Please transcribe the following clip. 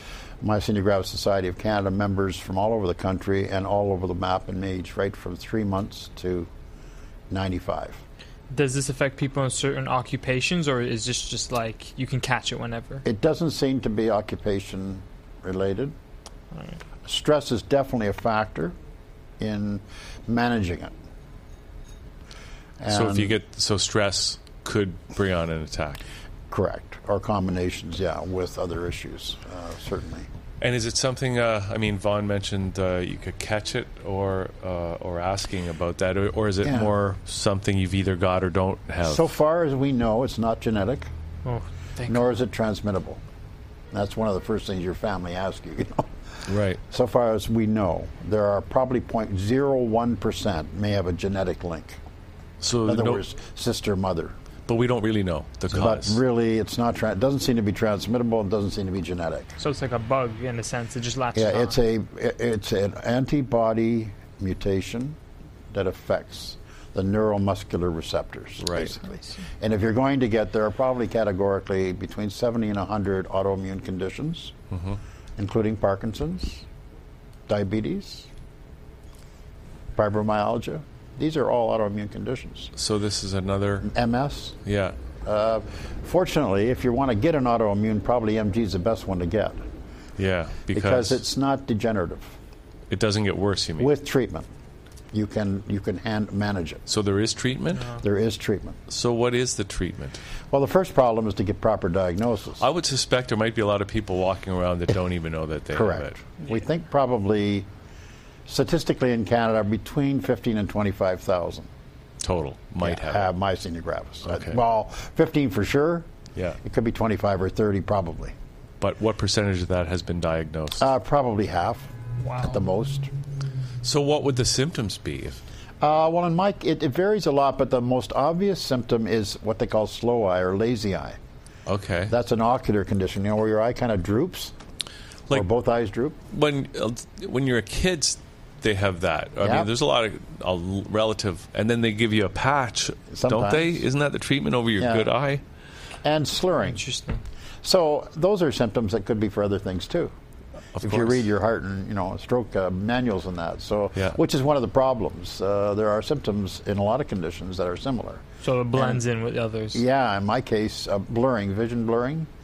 Myasthenia Gravis Society of Canada members from all over the country and all over the map in age, right from three months to 95. does this affect people in certain occupations, or is this just like you can catch it whenever? It doesn't seem to be occupation related. Stress is definitely a factor in managing it. so if you Um, And- get so stress could bring on an attack. correct or combinations, yeah, with other issues, uh, certainly. And is it something? Uh, I mean, Vaughn mentioned uh, you could catch it, or uh, or asking about that, or, or is it Yeah. more something you've either got or don't have? So far as we know, it's not genetic, Oh, thank nor is it transmittable. That's one of the first things your family asks you. You know, right. so far as we know, there are probably 0.01 percent may have a genetic link. So In other no- words, sister, mother. but we don't really know the But cause. really, it's not. Tra- it doesn't seem to be transmittable. It doesn't seem to be genetic. So it's like a bug in a sense. It just latches Yeah, on. it's a i- it's an antibody mutation that affects the neuromuscular receptors, Right. basically. And if you're going to get, there are probably categorically between 70 and 100 autoimmune conditions, including Parkinson's, diabetes, fibromyalgia. These are all autoimmune conditions. so this is Mm. another. MS, Yeah. Uh, fortunately, if you want to get an autoimmune, probably MG is the best one to get Yeah. Because, because it's not degenerative. it doesn't get worse. You mean? With treatment, you can you can hand manage it. so there is treatment. There is treatment. So what is the treatment? Well, the first problem is to get proper diagnosis. I would suspect there might be a lot of people walking around that don't even know that they have it. Correct. We think probably statistically in Canada between 15 and 25,000 Total might have. it. have myasthenia gravis. Uh, Okay. Well, 15 for sure. Yeah. It could be 25 or 30 probably. But what percentage of that has been diagnosed? Uh, probably half Wow. at the most. so what would the symptoms be? If, Uh, well, in Mike, it, it varies a lot, but the most obvious symptom is what they call slow eye or lazy eye. Okay. That's an ocular condition, you know, where your eye kind of droops, or like both eyes droop. when when you're a kid, they have that. I Yeah. mean, there's a lot of a l- relative, and then they give you a patch, don't they? Sometimes. Isn't that the treatment over your Yeah. good eye? And slurring. Interesting. So those are symptoms that could be for other things too. Of if you course. read your heart and you know stroke uh, manuals and that, so Yeah. which is one of the problems. Uh, there are symptoms in a lot of conditions that are similar. So it blends in with others. Yeah, in my case, uh, blurring, vision blurring,